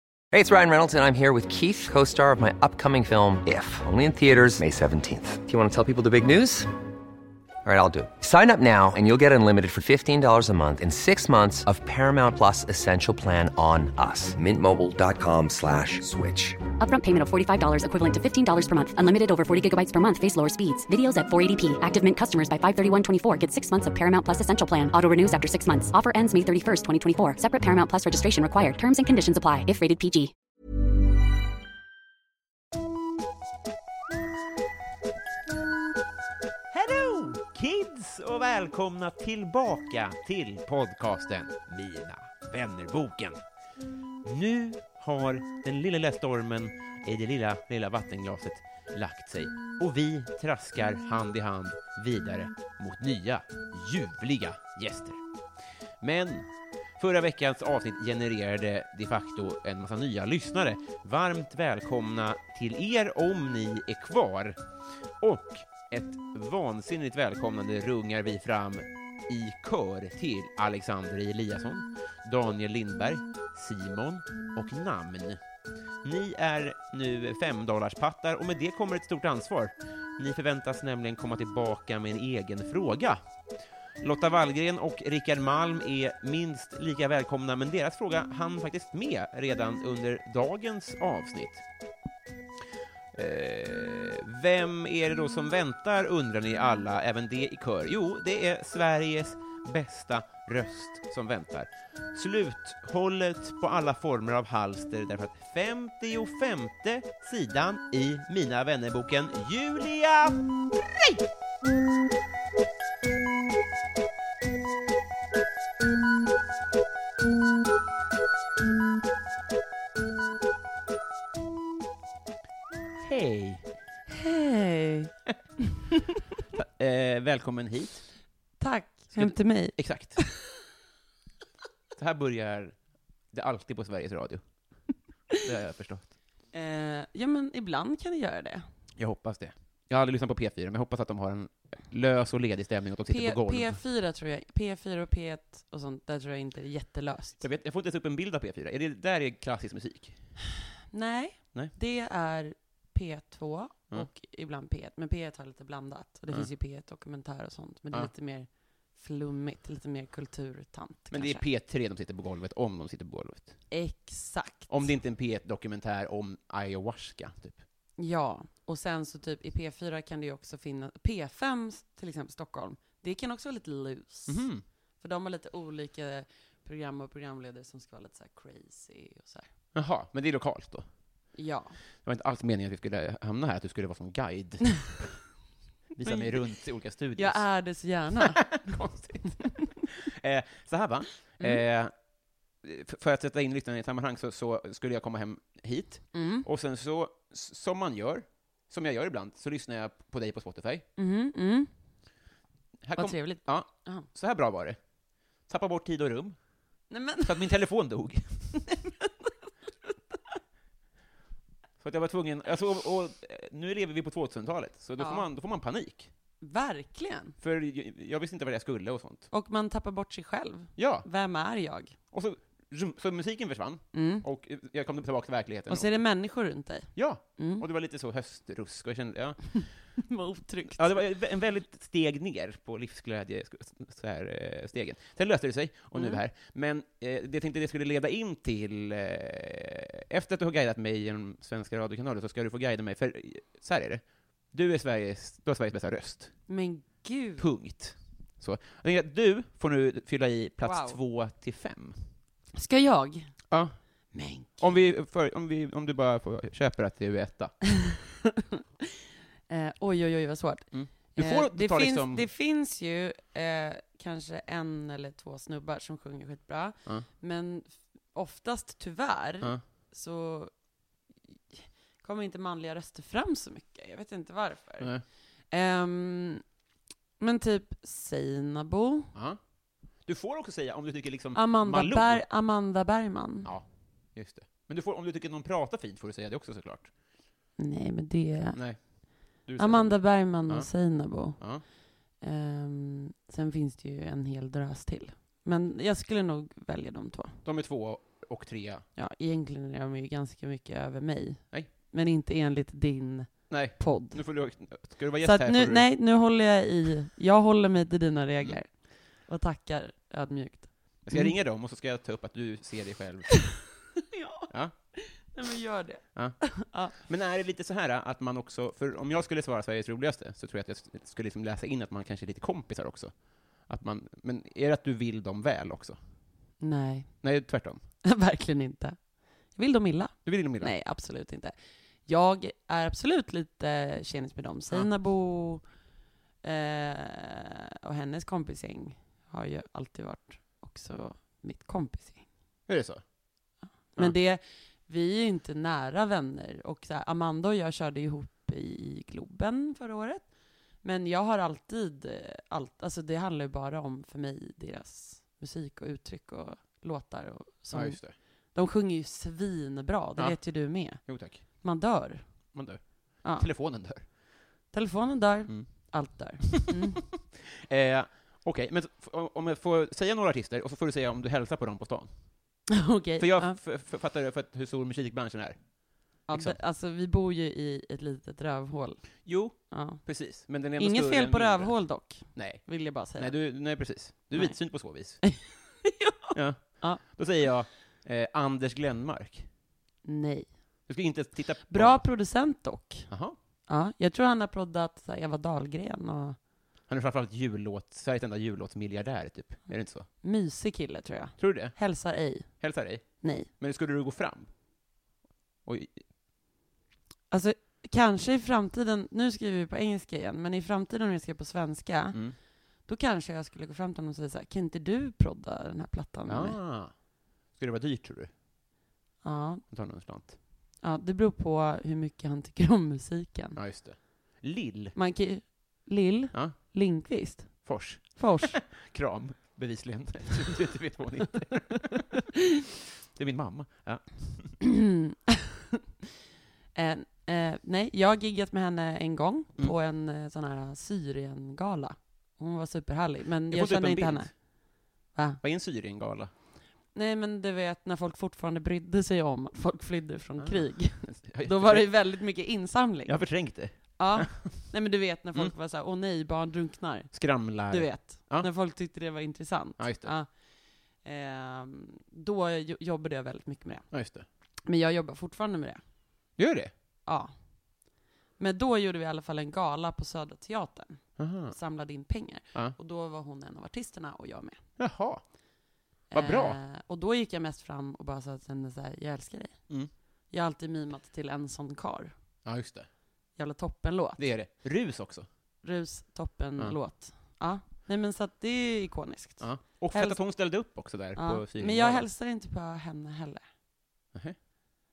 Hey, it's Ryan Reynolds, and I'm here with Keith, co-star of my upcoming film, If, only in theaters May 17th. Do you want to tell people the big news? All right, I'll do it. Sign up now and you'll get unlimited for $15 a month in six months of Paramount Plus Essential Plan on us. Mintmobile.com slash switch. Upfront payment of $45 equivalent to $15 per month. Unlimited over 40 gigabytes per month. Face lower speeds. Videos at 480p. Active Mint customers by 531.24 get six months of Paramount Plus Essential Plan. Auto renews after six months. Offer ends May 31st, 2024. Separate Paramount Plus registration required. Terms and conditions apply if rated PG. Hello kids och välkomna tillbaka till podcasten Mina vännerboken. Nu har den lilla, lilla stormen i det lilla, lilla vattenglaset lagt sig och vi traskar hand i hand vidare mot nya ljuvliga gäster. Men förra veckans avsnitt genererade de facto en massa nya lyssnare. Varmt välkomna till er om ni är kvar. Och ett vansinnigt välkomnande rungar vi fram i kör till Alexander Eliasson, Daniel Lindberg, Simon och namn. Ni är nu femdollarspattar och med det kommer ett stort ansvar. Ni förväntas nämligen komma tillbaka med en egen fråga. Lotta Wallgren och Rickard Malm är minst lika välkomna, men deras fråga hann faktiskt med redan under dagens avsnitt. Eh, vem är det då som väntar, undrar ni alla, även det i kör? Jo, det är Sveriges bästa röst som väntar. Sluthållet på alla former av halster, därför att 55 sidan i Mina vännerboken Julia Frey! Hej! Hej! Eh, välkommen hit. Tack. Ska- Hem till mig. Exakt. Så här börjar det alltid på Sveriges Radio. Det har jag förstått. Eh, ja, men ibland kan du göra det. Jag hoppas det. Jag har aldrig lyssnat på P4, men jag hoppas att de har en lös och ledig stämning och att de sitter P, på golv. P4 tror jag, P4 och P1 och sånt, där tror jag inte det är jättelöst. jag, vet, jag får inte ens upp en bild av P4. Är det där är klassisk musik? Nej, Nej. det är P2 Mm. och ibland P1, men P1 har lite blandat. Och det Mm. finns ju P1 dokumentär och sånt, men det är Ja. lite mer flummigt, lite mer kulturtant Men det är kanske. P3 de sitter på golvet, om de sitter på golvet. Exakt. Om det inte är en P1-dokumentär om ayahuasca, typ. Ja, och sen så typ i P4 kan det ju också finnas, P5 till exempel Stockholm, det kan också vara lite loose. Mhm. För de har lite olika program och programledare som ska vara lite så här crazy och så här. Jaha, men det är lokalt då? Ja. Det var inte alls meningen att vi skulle hamna här, att du skulle vara som guide. Visa mig runt i olika studios. Jag är det så gärna. Konstigt. eh, så här va. Mm. Eh, f- för att sätta in lyssnarna i ett sammanhang så, så skulle jag komma hem hit, Mm. och sen så, s- som man gör, som jag gör ibland, så lyssnar jag på dig på Spotify. Mm, mm. Här Vad kom, trevligt. ja, Aha. så här bra var det. Tappa bort tid och rum, Nej men, så att min telefon dog. så att jag var tvungen, alltså, och, och, eh, nu lever vi på 2000-talet, så då, Ja. får man, då får man panik. verkligen. För jag, jag visste inte vad jag skulle och sånt. Och man tappar bort sig själv. Ja, Vem är jag? och så, så musiken försvann. Mm. Och eh, jag kom tillbaka till verkligheten. Och så är det människor runt dig. Ja, Mm. och det var lite så höstrusk, och jag kände, ja. Vad otryggt. ja, det var en väldigt steg ner på livsglädje, så här, eh, stegen. Sen löste det sig, och nu är vi Mm. här. Men eh, det jag tänkte det skulle leda in till, eh, efter att du har guidat mig genom svenska radiokanaler, så ska du få guida mig, för eh, så här är det. Du är Sveriges, du har Sveriges bästa röst. Men gud. Punkt. Så. Jag tänker att du får nu fylla i plats Wow. två till fem. Ska jag? Ja. Men Om, vi, för, om, vi, om du bara får, köper att du är etta. Eh, oj, oj, oj vad svårt. Mm. Du får eh, det, ta finns, liksom- det finns ju eh, kanske en eller två snubbar som sjunger skitbra, Ja. men f- oftast tyvärr Ja. så kommer inte manliga röster fram så mycket. Jag vet inte varför. Nej. Ehm, men typ Seinabo, Ja. Du får också säga om du tycker liksom Amanda, Mm. Malou. Ber- Amanda Bergman. Ja, just det. Men du får, om du tycker någon pratar fint får du säga det också såklart. Nej, men det... Nej. Du säger Amanda Bergman Ja. och Seinabo. så. Ja. Ehm, sen finns det ju en hel drös till. Men jag skulle nog välja de två. De är två och trea. Ja, egentligen är de ju ganska mycket över mig. Nej. Men inte enligt din Nej, podd. nu får du... Ska du vara gäst Så här att nu, får du... nej, nu håller jag i, jag håller mig till dina Mm. regler. Och tackar ödmjukt. Jag ska Mm. ringa dem och så ska jag ta upp att du ser dig själv. ja. Ja. Nej men gör det. Men är det lite så här att man också, för om jag skulle svara Sveriges roligaste så tror jag att jag skulle liksom läsa in att man kanske är lite kompisar också. Att man, men är det att du vill dem väl också? Nej, Nej, tvärtom. verkligen inte. Vill de illa? Du vill dem illa? Nej, absolut inte. Jag är absolut lite tjenis med dem. Seinabo eh, och hennes kompisgäng har ju alltid varit också mitt kompisgäng. Är det så? Men Ja. det, vi är ju inte nära vänner. Och så här, Amanda och jag körde ihop i Globen förra året. Men jag har alltid, eh, allt, alltså det handlar ju bara om för mig deras musik och uttryck och låtar och Ja, sånt. just det. de sjunger ju svinbra, det Ja. vet ju du med. Jo tack. Man dör. Man dör. Ja. Telefonen dör. Telefonen dör, Mm. allt dör. Mm. Eh, Okej, men f- om jag får säga några artister, och så får du säga om du hälsar på dem på stan. Okej. För jag ja. f- f- fattar för att hur stor musikbranschen är. Ja, liksom. men alltså vi bor ju i ett litet rövhål. Jo, Ja. precis. Men den är ändå Inget större fel än på mindre. rövhål dock, Nej, vill jag bara säga. nej, du, nej precis. Du är Nej. vidsynt på så vis. ja. Ja. Ja. Då säger jag eh, Anders Glenmark. Nej. Du ska inte titta på Bra producent dock. Jaha. Ja, jag tror han har proddat så här, Eva Dahlgren och Han är framförallt jullåt, Sveriges enda jullåtsmiljardär, typ. Mm. Är det inte så? mysig kille tror jag. Tror du det? Hälsar ej. Hälsar dig. Nej. Men skulle du gå fram? Oj, Alltså kanske i framtiden, nu skriver vi på engelska igen, men i framtiden om jag skriver på svenska, mm. då kanske jag skulle gå fram till honom och säga så här, kan inte du prodda den här plattan? med mig?" ah. Skulle det vara dyrt, tror du? Ja, Jag tar någon Mm. slant. ja, det beror på hur mycket han tycker om musiken. Ja, just det. Lill Man kan ju, Lill, Ja. Lindqvist, Fors. Fors. Kram, bevisligen. det vet hon inte. det är min mamma. Ja. eh, eh, nej, jag har giggat med henne en gång Mm. på en eh, sån här Syrien-gala. Hon var superhärlig, men får jag typ känner en inte bild. henne. Va? Vad är en Syriengala? Nej, men du vet när folk fortfarande brydde sig om att folk flydde från Ah. krig. Jag- Då var det ju väldigt mycket insamling. Jag har förträngt det. Ja. Nej, men du vet när folk var så här, åh nej, barn drunknar. Skramlar. Du vet. Ja. När folk tyckte det var intressant. Ja, just det. Ja. Ehm, då jo- jobbade jag väldigt mycket med det. Ja, just det. Men jag jobbar fortfarande med det. Gör det? Ja. Men då gjorde vi i alla fall en gala på Södra Teatern Aha. och samlade in pengar. Ja. Och då var hon en av artisterna och jag med. Jaha. Vad bra. Eh, och då gick jag mest fram och bara sa till henne så här, jag älskar dig. Mm. Jag har alltid mimat till en sån kar. Ja, just det. Jävla toppenlåt. Det är det. Rus också. Rus, Ja. toppenlåt. Ja. Nej men så att det är ikoniskt. Ja. Och fett Häls- att hon ställde upp också där Ja. på Syriengalan. Men jag hälsar inte på henne heller.